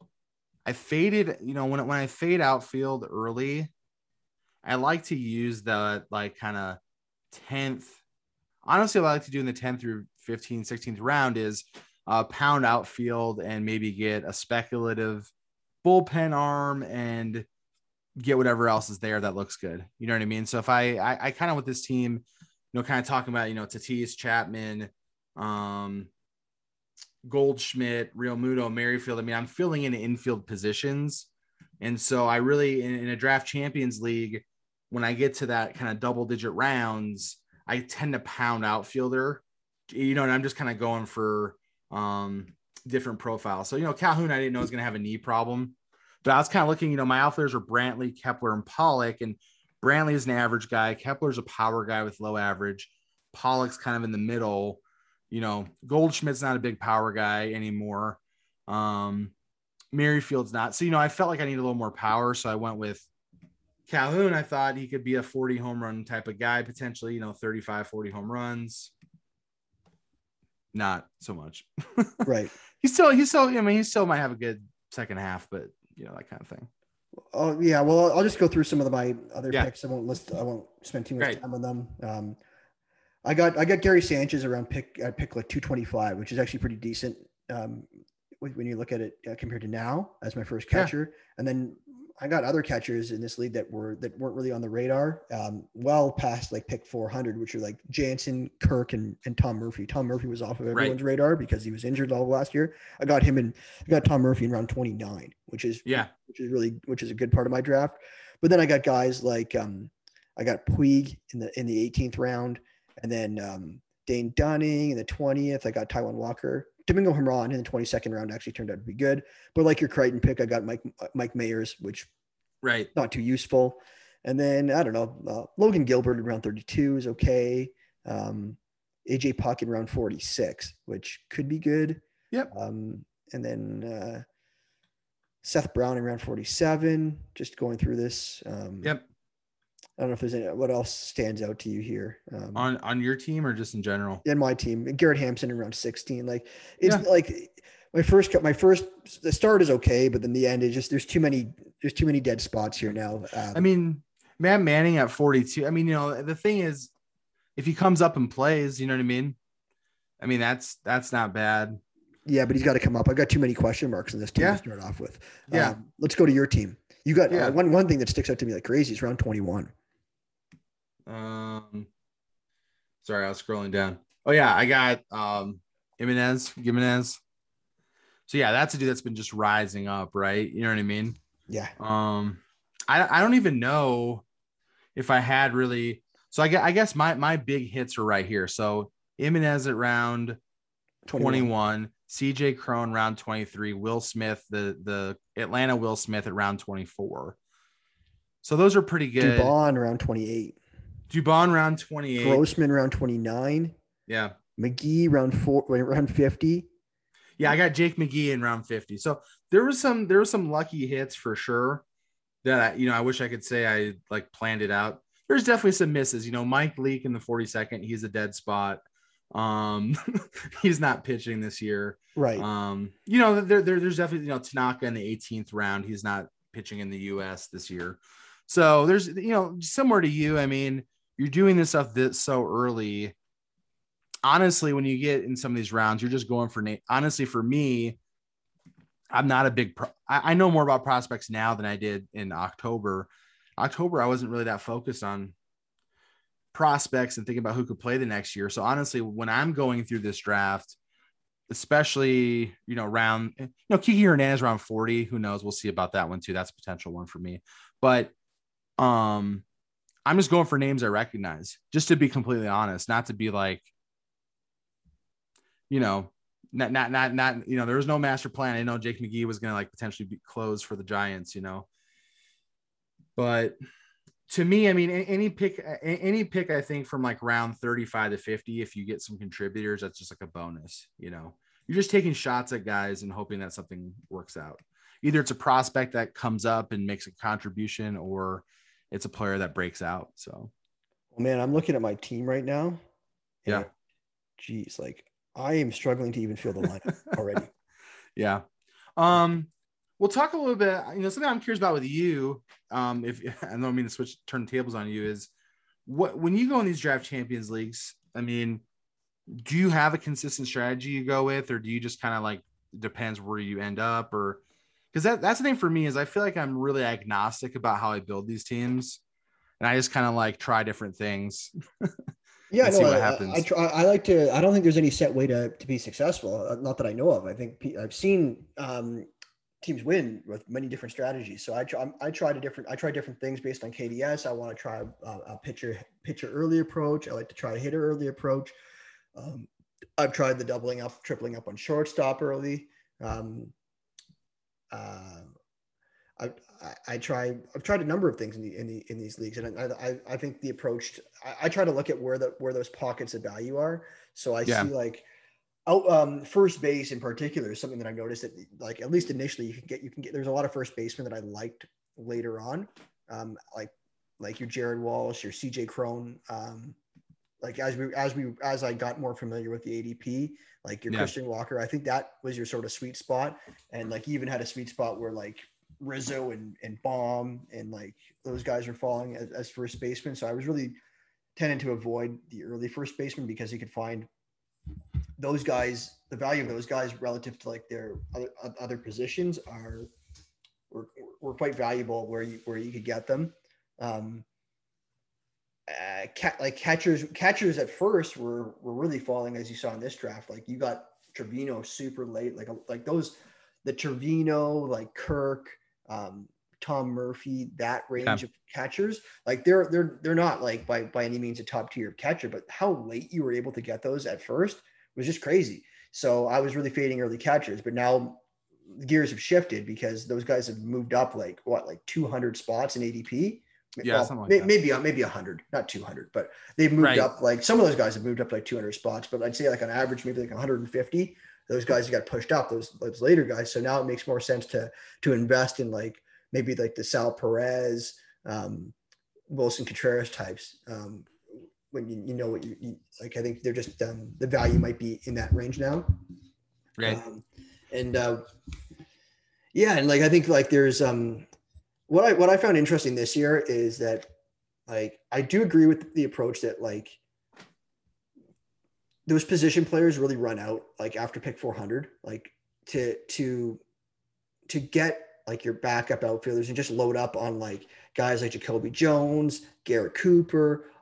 I faded, you know, when when I fade outfield early, I like to use the like kind of 10th. Honestly, what I like to do in the 10th through 15th, 16th round is uh, pound outfield and maybe get a speculative bullpen arm and get whatever else is there that looks good. You know what I mean? So if I, I, I kind of with this team, you know, kind of talking about, you know, Tatis, Chapman, um, Goldschmidt, Realmuto, Merrifield. I mean, I'm filling in infield positions. And so I really, in, in a draft champions league, when I get to that kind of double digit rounds, I tend to pound outfielder, you know, and I'm just kind of going for um, different profiles. So, you know, Calhoun, I didn't know was going to have a knee problem, but I was kind of looking, you know, my outfielders are Brantley, Kepler, and Pollock. And Brantley is an average guy. Kepler's a power guy with low average. Pollock's kind of in the middle. You know, Goldschmidt's not a big power guy anymore. Um, Merrifield's not. So, you know, I felt like I needed a little more power. So I went with Calhoun. I thought he could be a 40 home run type of guy, potentially, you know, 35, 40 home runs. Not so much. Right. He's still, he's still, I mean, he still might have a good second half, but you know, that kind of thing. Oh yeah, well I'll just go through some of the, my other Yeah. picks. I won't list. I won't spend too much Great. time on them. Um, I got I got Gary Sanchez around pick at pick like two twenty five, which is actually pretty decent um, when you look at it uh, compared to now as my first Yeah. catcher. And then I got other catchers in this league that were that weren't really on the radar, um, well past like pick four hundred, which are like Jansen, Kirk, and and Tom Murphy. Tom Murphy was off of everyone's radar because he was injured all last year. I got him in. I got Tom Murphy in round twenty nine, which is Yeah. which is really which is a good part of my draft. But then I got guys like um, I got Puig in the in the 18th round, and then um, Dane Dunning in the 20th. I got Taijuan Walker. Domingo Germán in the 22nd round actually turned out to be good. But like your Crichton pick, I got Mike Mike Mayers, which Right. not too useful. And then I don't know, uh, Logan Gilbert in round 32 is okay. Um, AJ Puk in round 46, which could be good. Yep. Um, and then uh, Seth Brown in round 47, just going through this. Um, Yep. I don't know if there's any, what else stands out to you here. Um, On on your team or just in general? in my team, Garrett Hampson in round 16. Like it's like my first cut, my first, the start is okay, but then the end is just, there's too many, there's too many dead spots here now. Um, I mean, Matt Manning at 42. I mean, you know, the thing is, if he comes up and plays, you know what I mean? I mean, that's that's not bad. Yeah, but he's got to come up. I've got too many question marks in this team Yeah. to start off with. Yeah. Um, let's go to your team. You got Yeah. uh, one one thing that sticks out to me like crazy is round 21. Um, sorry, I was scrolling down. Oh yeah, I got um Jimenez, Jimenez. So yeah, that's a dude that's been just rising up, right? You know what I mean? Yeah. Um, I I don't even know if I had really. So I guess I guess my my big hits are right here. So Jimenez at round 21, CJ Cron round 23, Will Smith, the the Atlanta Will Smith at round 24. So those are pretty good. Dubon round 28. Dubon round 28. Grossman round 29. Yeah. McGee round four round 50. Yeah, I got Jake McGee in round 50. So there was some there was some lucky hits for sure that I, you know, I wish I could say I like planned it out. There's definitely some misses. You know, Mike Leake in the 42nd, he's a dead spot. Um he's not pitching this year. Right. Um, you know, there, there there's definitely you know Tanaka in the 18th round. He's not pitching in the US this year. So there's you know, similar to you, I mean, you're doing this stuff this so early. Honestly, when you get in some of these rounds, you're just going for name. Honestly, for me, I'm not a big pro- I, I know more about prospects now than I did in October. October, I wasn't really that focused on prospects and thinking about who could play the next year. So honestly, when I'm going through this draft, especially you know round you know Kiki Hernandez around 40 who knows we'll see about that one too that's a potential one for me but um I'm just going for names I recognize just to be completely honest not to be like you know not not not not you know there was no master plan. I know Jake McGee was going to like potentially be closed for the Giants you know? But to me, I mean, any pick, any pick, I think from like round 35 to 50, if you get some contributors, that's just like a bonus, you know, you're just taking shots at guys and hoping that something works out. Either it's a prospect that comes up and makes a contribution or it's a player that breaks out. So, Well, man, I'm looking at my team right now. Yeah. Geez, like I am struggling to even feel the lineup already. yeah. Um, we'll talk a little bit, you know, something I'm curious about with you. Um, if I don't mean to switch turn tables on you is what, when you go in these draft champions leagues, I mean, do you have a consistent strategy you go with, or do you just kind of like depends where you end up or because that, that's the thing for me is I feel like I'm really agnostic about how I build these teams. And I just kind of like try different things. Yeah, no, see what I, happens. I, try. I like to. I don't think there's any set way to to be successful. uh, Not that I know of. I think I've seen um, teams win with many different strategies. So I try. I try to different. I try different things based on KDS. I want to try a, a pitcher pitcher early approach. I like to try a hitter early approach. Um, I've tried the doubling up, tripling up on shortstop early. Um, uh, I, I, I try. I've tried a number of things in the in the in these leagues, and I I, I think the approach. I, I try to look at where the where those pockets of value are. So I Yeah. see like out um, first base in particular is something that I've noticed that like at least initially you can get you can get. There's a lot of first basemen that I liked later on, um, like like your Jared Walsh, your CJ Cron. Um, like as we as we as I got more familiar with the ADP, like your Yeah. Christian Walker, I think that was your sort of sweet spot, and like you even had a sweet spot where like Rizzo and and Bomb and like those guys were falling as, as first baseman. So I was really tending to avoid the early first baseman because he could find those guys. The value of those guys relative to like their other, other positions are were, were quite valuable where you where you could get them. Um, uh, cat, like catchers, catchers at first were were really falling as you saw in this draft. Like you got Trevino super late, like like those the Trevino, like Kirk, um, Tom Murphy, that range yeah. of catchers. Like they're they're they're not like by by any means a top tier catcher, but how late you were able to get those at first was just crazy. So I was really fading early catchers, but now the gears have shifted because those guys have moved up like what like 200 spots in ADP yeah, well, like maybe maybe maybe hundred, not two hundred, but they've moved right. up. Like some of those guys have moved up like two hundred spots, but I'd say like on average, maybe like one hundred and fifty. Those guys got pushed up. Those those later guys. So now it makes more sense to to invest in like maybe like the Sal Perez, um, Willson Contreras types. Um, when you, you know what you, you, like, I think they're just um, the value might be in that range now. Right. Um, and uh, yeah, and like I think like there's um what I what I found interesting this year is that like I do agree with the approach that like those position players really run out like after pick 400 like to to to get like your backup outfielders and just load up on like guys like Jacoby Jones, Garrett Cooper,